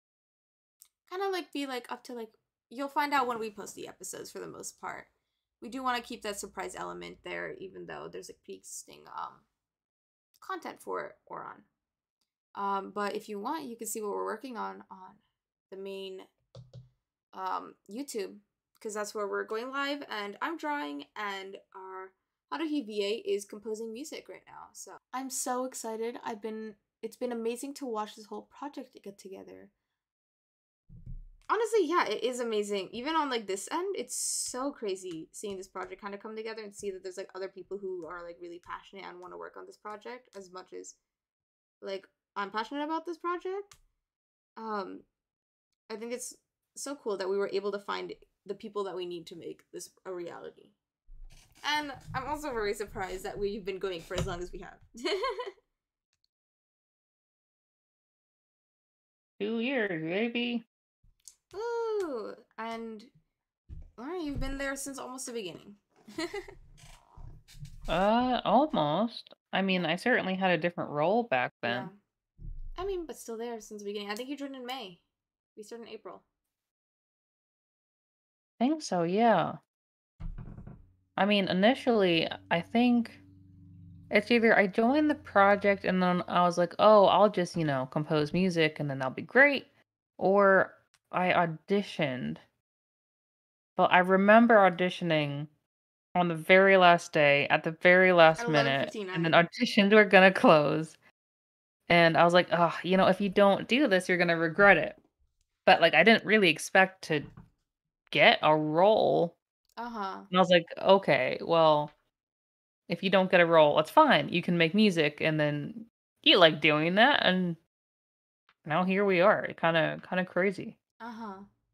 kind of like be like up to like you'll find out when we post the episodes for the most part. We do want to keep that surprise element there, even though there's like pre-existing um content for Ouran. Um, but if you want, you can see what we're working on on the main um, YouTube because that's where we're going live. And I'm drawing, and our Haruhi VA is composing music right now. So I'm so excited. I've been it's been amazing to watch this whole project get together. Honestly, yeah, it is amazing. Even on like this end, it's so crazy seeing this project kind of come together and see that there's like other people who are like really passionate and want to work on this project as much as like I'm passionate about this project. Um I think it's so cool that we were able to find the people that we need to make this a reality. And I'm also very surprised that we've been going for as long as we have. Two years, baby. Ooh, and Lauren, you've been there since almost the beginning. uh, almost. I mean, I certainly had a different role back then. Yeah. I mean, but still there since the beginning. I think you joined in May. We started in April. I think so, yeah. I mean, initially, I think it's either I joined the project and then I was like, oh, I'll just, you know, compose music and then that'll be great. Or I auditioned. But I remember auditioning on the very last day, at the very last minute, and then auditions were gonna close. And I was like, oh, you know, if you don't do this, you're gonna regret it. But like I didn't really expect to get a role. Uh-huh. And I was like, okay, well, if you don't get a role, that's fine. You can make music and then you like doing that and now here we are. Kind of kind of crazy. Uh-huh.